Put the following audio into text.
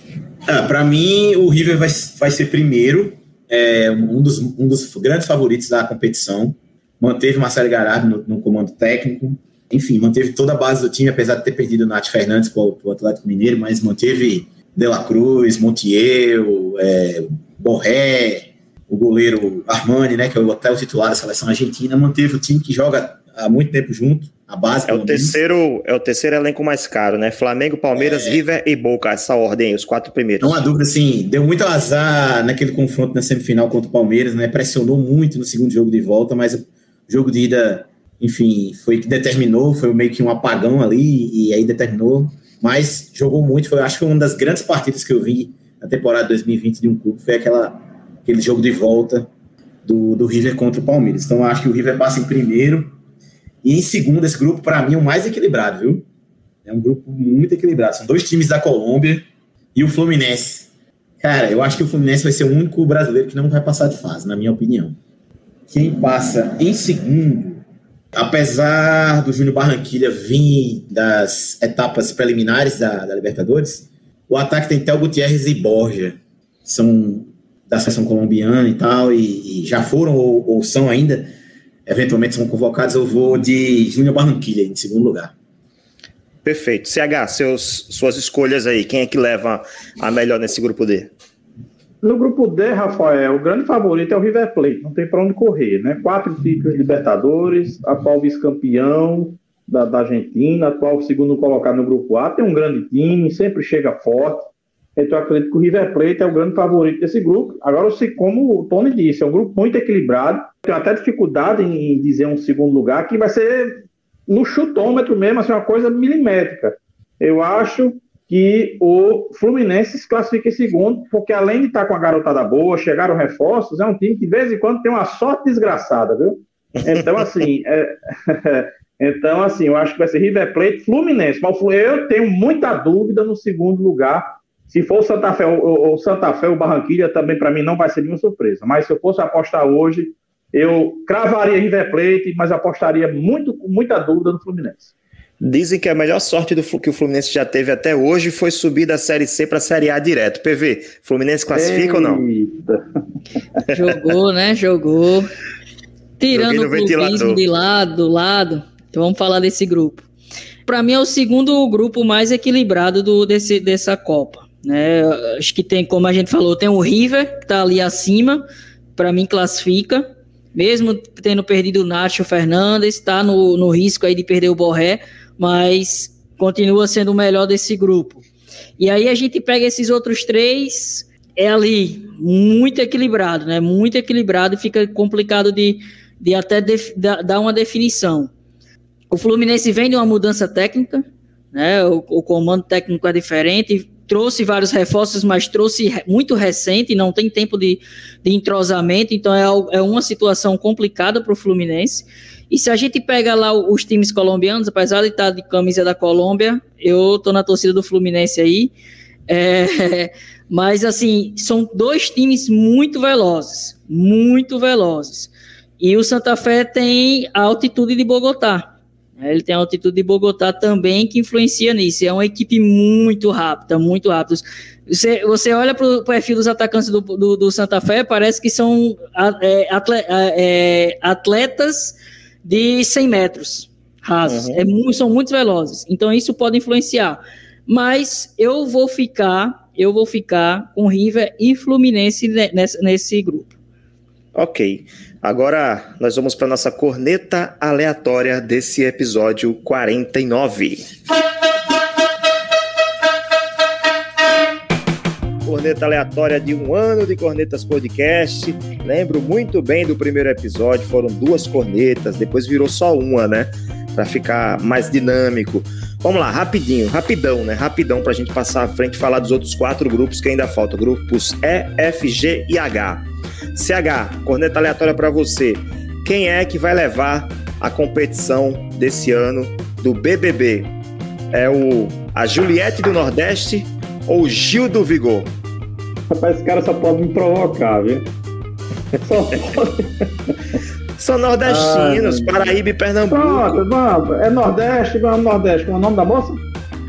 Ah, Para mim, o River vai, vai ser primeiro. É um dos, um dos grandes favoritos da competição. Manteve Marcelo Garardo no, no comando técnico. Enfim, manteve toda a base do time, apesar de ter perdido o Nath Fernandes para o Atlético Mineiro, mas manteve De La Cruz, Montiel, é, Borré, o goleiro Armani, né, que é o até o titular da seleção argentina, manteve o time que joga há muito tempo junto, a base. É o terceiro, é o terceiro elenco mais caro, né? Flamengo, Palmeiras, é... River e Boca, essa ordem, os quatro primeiros. Não há dúvida, assim, deu muito azar naquele confronto na semifinal contra o Palmeiras, né? Pressionou muito no segundo jogo de volta, mas o jogo de ida, enfim, foi que determinou, foi meio que um apagão ali e aí determinou, mas jogou muito, foi acho que uma das grandes partidas que eu vi na temporada 2020 de um clube, foi aquela aquele jogo de volta do, do River contra o Palmeiras. Então, acho que o River passa em primeiro. E em segundo, esse grupo, para mim, é o mais equilibrado, viu? É um grupo muito equilibrado. São dois times da Colômbia e o Fluminense. Cara, eu acho que o Fluminense vai ser o único brasileiro que não vai passar de fase, na minha opinião. Quem passa em segundo, apesar do Júnior Barranquilha vir das etapas preliminares da, da Libertadores, o ataque tem Théo Gutierrez e Borja, são da seleção colombiana e tal, e, e já foram ou, ou, são ainda, eventualmente são convocados. Eu vou de Júnior Barranquilha em segundo lugar. Perfeito. CH, seus, suas escolhas aí, quem é que leva a melhor nesse grupo D? No grupo D, Rafael, o grande favorito é o River Plate, não tem para onde correr, né? Quatro títulos de Libertadores, atual vice-campeão da, da, Argentina, atual segundo colocado no grupo A, tem um grande time, sempre chega forte. Então, acredito que o River Plate é o grande favorito desse grupo. Agora, como o Tony disse, é um grupo muito equilibrado. Tenho até dificuldade em dizer um segundo lugar, que vai ser no chutômetro mesmo, assim, uma coisa milimétrica. Eu acho que o Fluminense se classifica em segundo, porque além de estar com a garotada boa, chegaram reforços, é um time que de vez em quando tem uma sorte desgraçada, viu? Então, assim, é... então, assim, eu acho que vai ser River Plate, Fluminense. Mas eu tenho muita dúvida no segundo lugar se for o Santa Fé, o, o Santa Fé, o Barranquilha também para mim não vai ser nenhuma surpresa. Mas se eu fosse apostar hoje, eu cravaria River Plate, mas apostaria muito com muita dúvida no Fluminense. Dizem que a melhor sorte do que o Fluminense já teve até hoje foi subir da Série C para a Série A direto. PV, Fluminense classifica Eita. ou não? Jogou, né? Jogou. Tirando o clubismo de lado, do lado. Então vamos falar desse grupo. Para mim é o segundo grupo mais equilibrado do, desse, dessa Copa. Né? Acho que tem, como a gente falou, tem o River, que está ali acima, para mim classifica. Mesmo tendo perdido o Nacho Fernandes, está no, no risco aí de perder o Borré, mas continua sendo o melhor desse grupo. E aí a gente pega esses outros três, é ali muito equilibrado, né? Muito equilibrado fica complicado de, de até def, dar uma definição. O Fluminense vem de uma mudança técnica, né? O, o comando técnico é diferente, trouxe vários reforços, mas trouxe muito recente, não tem tempo de, de entrosamento, então é, é uma situação complicada para o Fluminense. E se a gente pega lá os times colombianos, apesar de estar de camisa da Colômbia, eu tô na torcida do Fluminense aí. É, mas assim, são dois times muito velozes, muito velozes. E o Santa Fé tem a altitude de Bogotá. Né? Ele tem a altitude de Bogotá também que influencia nisso. É uma equipe muito rápida, muito rápida. Você, você olha para o perfil dos atacantes do, do, do, Santa Fé, parece que são é, é, atletas de 100 metros rasos. Uhum. É muito, são muito velozes. Então isso pode influenciar. Mas eu vou ficar, eu vou ficar com River e Fluminense nesse, nesse grupo. Ok. Agora nós vamos para nossa corneta aleatória desse episódio 49. Corneta aleatória de um ano de Cornetas Podcast. Lembro muito bem do primeiro episódio, foram duas cornetas, depois virou só uma, né? Para ficar mais dinâmico. Vamos lá, rapidinho, rapidão, né? Rapidão para a gente passar à frente e falar dos outros quatro grupos que ainda faltam: grupos E, F, G e H. CH, corneta aleatória para você. Quem é que vai levar a competição desse ano do BBB? É o a Juliette do Nordeste ou o Gil do Vigor? Rapaz, esse cara só pode me provocar, viu? Só pode. São nordestinos, ah, Paraíba e Pernambuco. Pronto, vamos. É Nordeste, vamos Nordeste. Qual é o nome da moça?